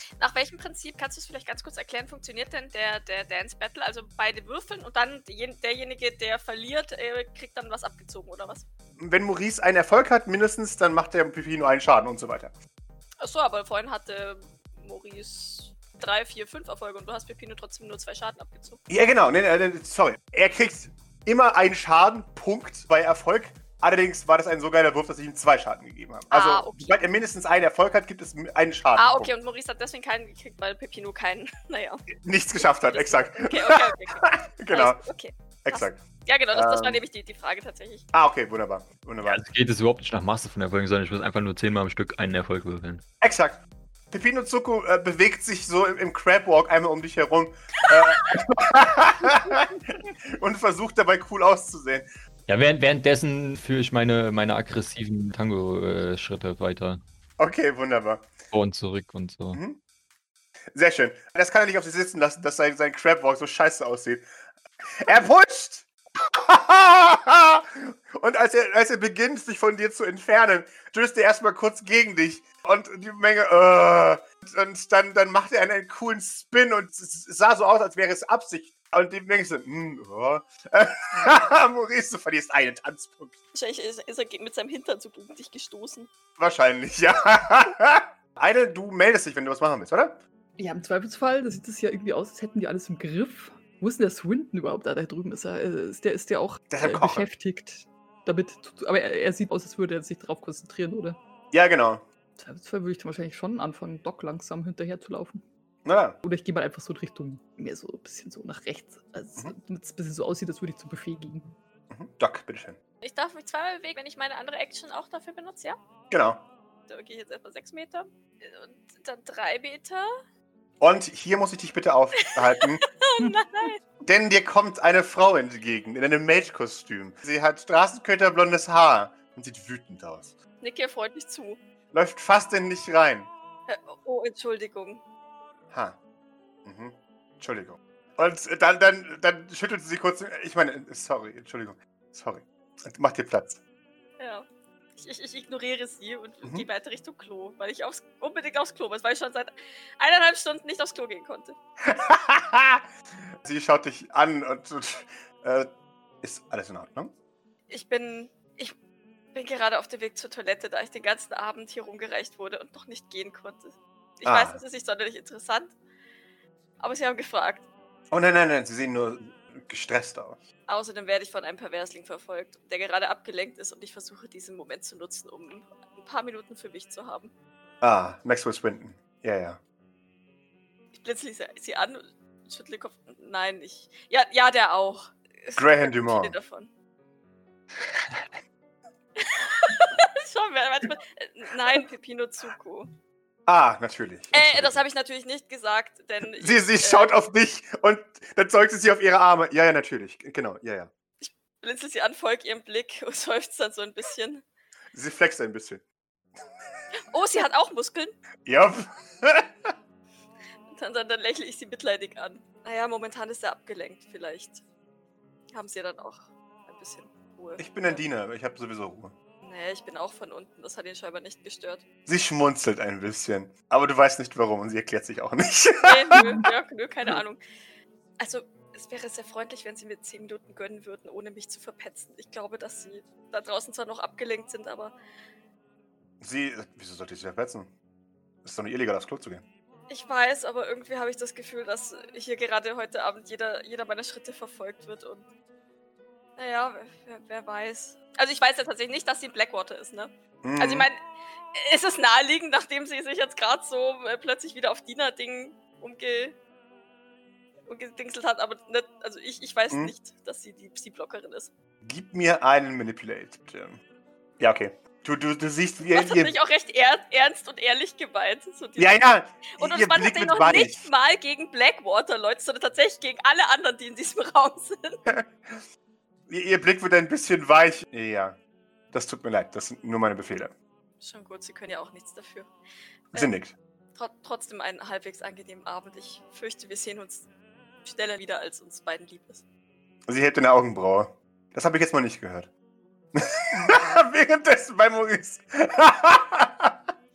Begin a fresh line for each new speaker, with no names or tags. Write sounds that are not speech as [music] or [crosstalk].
Nach welchem Prinzip, kannst du es vielleicht ganz kurz erklären, funktioniert denn der, der Dance Battle? Also beide würfeln und dann jen- derjenige, der verliert, äh, kriegt dann was abgezogen, oder was?
Wenn Maurice einen Erfolg hat, mindestens, dann macht der Pipi nur einen Schaden und so weiter.
Achso, aber vorhin hatte Maurice drei, vier, fünf Erfolge und du hast Pepino trotzdem nur zwei Schaden abgezogen.
Ja, genau. Nee, nee, nee, sorry. Er kriegt immer einen Schaden, Punkt, bei Erfolg. Allerdings war das ein so geiler Wurf, dass ich ihm zwei Schaden gegeben habe. Also,
Ah, okay.
sobald er mindestens einen Erfolg hat, gibt es m- einen Schaden.
Ah, okay, und Maurice hat deswegen keinen gekriegt, weil Pepino keinen. [laughs] Naja.
Punkt. Nichts geschafft hat, exakt. [laughs]
Okay, okay, okay. okay.
genau,
Alles gut, Okay.
exakt.
Ja, genau, das, das war
Ähm.
nämlich die, die Frage tatsächlich.
Ah, okay, wunderbar. Wunderbar.
Also geht es überhaupt nicht nach Masse von Erfolgen, sondern ich muss einfach nur zehnmal am Stück einen Erfolg würfeln.
Exakt. Pepino Zuko äh, bewegt sich so im, im Crab Walk einmal um dich herum
[laughs]
äh, [laughs] und versucht dabei cool auszusehen.
Ja, während, währenddessen führe ich meine, meine aggressiven Tango-Schritte weiter.
Okay, wunderbar.
Vor und zurück und so.
Mhm. Sehr schön. Das kann er nicht auf sich sitzen lassen, dass sein, sein Crabwalk so scheiße aussieht. Er pusht! [laughs] und als er, als er beginnt, sich von dir zu entfernen, stößt er erstmal kurz gegen dich. Und die Menge, äh, und dann, dann macht er einen, einen coolen Spin und es es sah so aus, als wäre es Absicht. Und die Menge so, hm, oh. [laughs] Maurice, du verlierst einen Tanzpunkt.
Wahrscheinlich ist, ist er ge- mit seinem Hintern so gegen dich gestoßen.
Wahrscheinlich, ja. [laughs] Eine, du meldest dich, wenn du was machen willst, oder?
Ja, im Zweifelsfall, das sieht es ja irgendwie aus, als hätten die alles im Griff. Wo ist denn der Swinton überhaupt? Da, da drüben ist er. äh, Ist der, ist der auch
Der ist am
äh,
Kochen.
beschäftigt damit? zu- zu- Aber er, er sieht aus, als würde er sich darauf konzentrieren, oder?
Ja, genau.
Im Zweifelsfall würde ich dann wahrscheinlich schon anfangen, Doc langsam hinterher zu laufen.
Na, na.
Oder ich gehe mal einfach so in Richtung, mehr so ein bisschen so nach rechts, also, damit es ein bisschen so aussieht, als würde ich zu Buffet gehen.
Mhm. Doc, bitteschön.
Ich darf mich zweimal bewegen, wenn ich meine andere Action auch dafür benutze, ja?
Genau.
Da gehe ich jetzt etwa sechs Meter und dann drei Meter. [laughs]
Und hier muss ich dich bitte aufhalten,
Oh nein!
denn dir kommt eine Frau entgegen in einem Mage-Kostüm. Sie hat straßenköterblondes Haar und sieht wütend aus.
Nick ihr freundlich zu.
Läuft fast in dich rein.
Äh, Oh, Entschuldigung.
Ha. Mhm. Entschuldigung. Und dann, dann, dann schüttelt sie kurz. Ich meine, sorry, Entschuldigung. Sorry. Und Macht dir Platz. [laughs]
Ja. Ich, ich, ich ignoriere sie und
Mhm.
gehe weiter Richtung Klo, weil ich aufs, unbedingt aufs Klo muss, weil ich schon seit eineinhalb Stunden nicht aufs Klo gehen konnte.
sie schaut dich an und, und äh, ist alles in Ordnung?
Ich bin. Ich bin gerade auf dem Weg zur Toilette, da ich den ganzen Abend hier rumgereicht wurde und noch nicht gehen konnte. Ich
Ah.
weiß, das ist nicht sonderlich interessant, aber sie haben gefragt.
Oh nein, nein, nein, sie sehen nur gestresst aus.
Außerdem werde ich von einem Perversling verfolgt, der gerade abgelenkt ist und ich versuche diesen Moment zu nutzen, um ein paar Minuten für mich zu haben.
Ah, Maxwell Swinton. Ja, ja.
Ich blinzle sie, sie an und schüttle den Kopf. Nein, ich. Ja, ja, der auch. Es
Graham
gibt
Dumont.
Viele davon. [laughs] Schon, wer- manchmal- äh, Nein, Pepino Zuko.
Ah, natürlich.
Äh, das habe ich natürlich nicht gesagt, denn ich, Äh.
Sie, sie schaut auf dich und dann zeugt sie sich auf ihre Arme. Ja, ja, natürlich. Genau, ja, ja.
blinzelt sie an, folgt ihrem Blick und [laughs] seufzt dann so ein bisschen.
Sie flext ein bisschen.
Oh, sie hat auch Muskeln.
Ja.
Dann, dann, dann lächle ich sie mitleidig an. Naja, momentan ist er abgelenkt, vielleicht. Haben sie dann auch ein bisschen Ruhe.
Ich bin ein Diener, ich habe sowieso Ruhe.
Nee, ich bin auch von unten. Das hat ihn scheinbar nicht gestört. [laughs]
Sie schmunzelt ein bisschen. Aber du weißt nicht warum und sie erklärt sich auch nicht. [laughs]
Nee, nö, ja, nö, keine Ahnung. Also, es wäre sehr freundlich, wenn sie mir zehn Minuten gönnen würden, ohne mich zu verpetzen. Ich glaube, dass sie da draußen zwar noch abgelenkt sind, aber
Sie. Wieso sollte ich sie verpetzen? Ist doch nicht illegal, aufs Klo zu gehen.
ich weiß, aber irgendwie habe ich das Gefühl, dass hier gerade heute Abend jeder, jeder meiner Schritte verfolgt wird und. Naja, wer- wer, wer weiß. Also, ich weiß ja tatsächlich nicht, dass sie in Blackwater ist, ne? Also, ich
Mhm.
meine, ist es naheliegend, nachdem sie sich jetzt gerade so äh, plötzlich wieder auf Diener-Ding umge umgedingselt hat, aber nicht, also ich, ich weiß
Mhm.
nicht, dass sie die Psy-Blockerin ist.
Gib mir einen Manipulate, bitte. Ja, okay. Du, du, du siehst, wie
Ja,
ihr.
das hat mich auch recht er ernst und ehrlich gemeint. So dieses-
ja, ja.
und
ihr
uns war
Blick
tatsächlich
wird
noch
weich.
nicht mal gegen Blackwater, Leute, sondern tatsächlich gegen alle anderen, die in diesem [laughs] Raum sind.
Ihr, ihr Blick wird ein bisschen weich. Ja. Das tut mir leid, das sind nur meine Befehle.
Schon gut, sie können ja auch nichts dafür.
Sie
Ähm,
nickt.
Tro trotzdem einen halbwegs angenehmen Abend. Ich fürchte, wir sehen uns schneller wieder, als uns beiden lieb ist.
Sie hebt eine Augenbraue. Das habe ich jetzt mal nicht gehört. [laughs] Währenddessen bei Maurice.